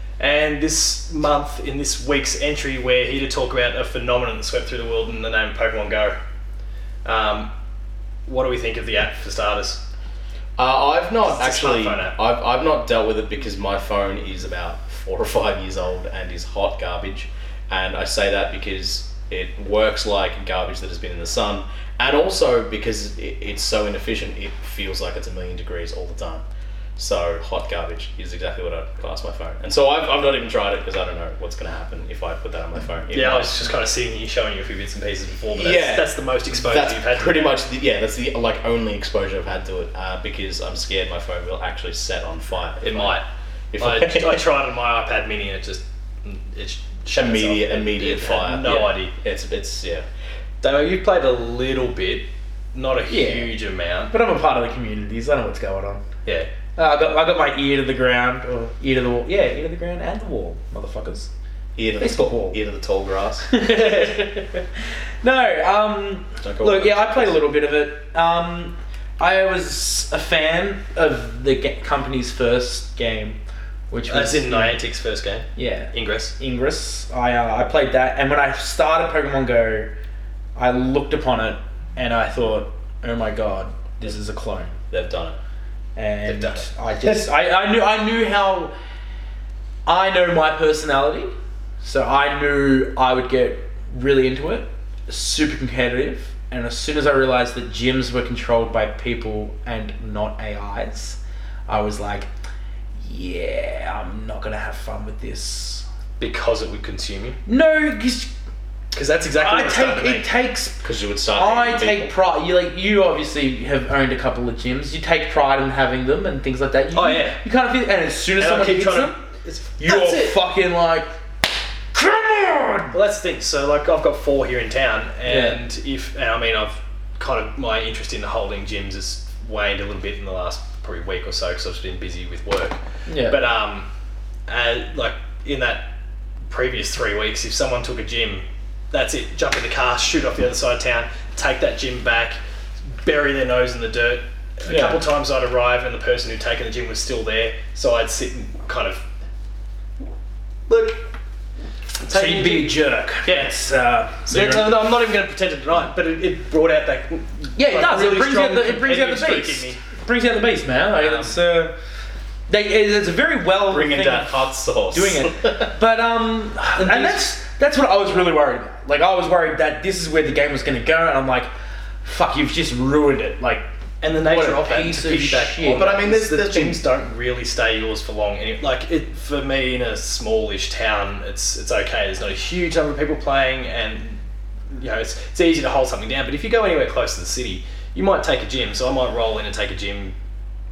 And this month, in this week's entry, we're here to talk about a phenomenon that swept through the world in the name of Pokemon Go. Um, what do we think of the app for starters? Uh, I've not It's a actually. smartphone app. I've, I've not dealt with it because my phone is about four or five years old and is hot garbage, and I say that because it works like garbage that has been in the sun, and also because it, it's so inefficient. It feels like it's a million degrees all the time. So hot garbage is exactly what I'd class my phone. And so I've, I've not even tried it because I don't know what's going to happen if I put that on my phone. It Yeah, I might- was just kind of seeing you, showing you a few bits and pieces before, but that's, Yeah. that's the most exposure that's you've had. to pretty it. much the, yeah that's the like only exposure i've had to it uh, because i'm scared my phone will actually set on fire It if I- might. if I, i, I tried it on my iPad Mini, and it just it sh- shut immediate itself. immediate It had fire No yeah. idea. it's it's yeah Damo, you played a little bit, not a Yeah. huge amount. But I'm a part of the community, so I know what's going on. Yeah. Uh, I got I got my ear to the ground or ear to the wall. Yeah, ear to the ground and the wall, motherfuckers. ear to the, Baseball tall, ball. ear to the tall grass no, um, Don't go look, over yeah, the I played a little bit of it. Um, I was a fan of the ga- company's first game, which was That's in Niantic's first game. Yeah, Ingress. Ingress. I uh, I played that, and when I started Pokemon Go, I looked upon it and I thought, oh my god, this is a clone. they've done it and They've done it. I just I, I knew I knew how I know my personality, so I knew I would get really into it, super competitive, and as soon as I realized that gyms were controlled by people and not AIs, I was like, yeah, I'm not gonna have fun with this. Because it would consume you. No, 'cause Because that's exactly I what it's done take to me. it takes because you would start I hitting take people. pride. You like you obviously have owned a couple of gyms. You take pride in having them and things like that. You, Oh, yeah. You kind of feel, and as soon as and I someone keep hits trying them, to. It's, you're that's it. fucking like, come on. Well, that's the thing. So, like, I've got four here in town, and if, and I mean, I've kind of my interest in holding gyms has waned a little bit in the last probably week or so because I've just been busy with work. Yeah. But um, uh, like in that previous three weeks, if someone took a gym, that's it. Jump in the car, shoot off the other side of town, take that gym back, bury their nose in the dirt. A Yeah. couple times I'd arrive and the person who'd taken the gym was still there, so I'd sit and kind of look. so you'd be a jerk. Yeah. It's, uh, So you're- no, no, I'm not even going to pretend to deny it, but it, it brought out that. yeah, it like, does. really it brings strong out the it brings out the competitive beast. streak in me. brings out the beast, man. Like, Um, it's, uh, they, it- it's a very well bringing thing. that hot sauce doing it. But um, and that's that's what I was really worried. About. Like I was worried that this is where the game was going to go, and I'm like, fuck, you've just ruined it. Like, And the nature What a of that, piece to of piggyback shit. on, but I mean, there's, the there's been- gyms don't really stay yours for long. Any, like it for me in a smallish town, it's it's okay. There's not a huge number of people playing, and you know it's it's easy to hold something down. But if you go anywhere close to the city, you might take a gym. So I might roll in and take a gym,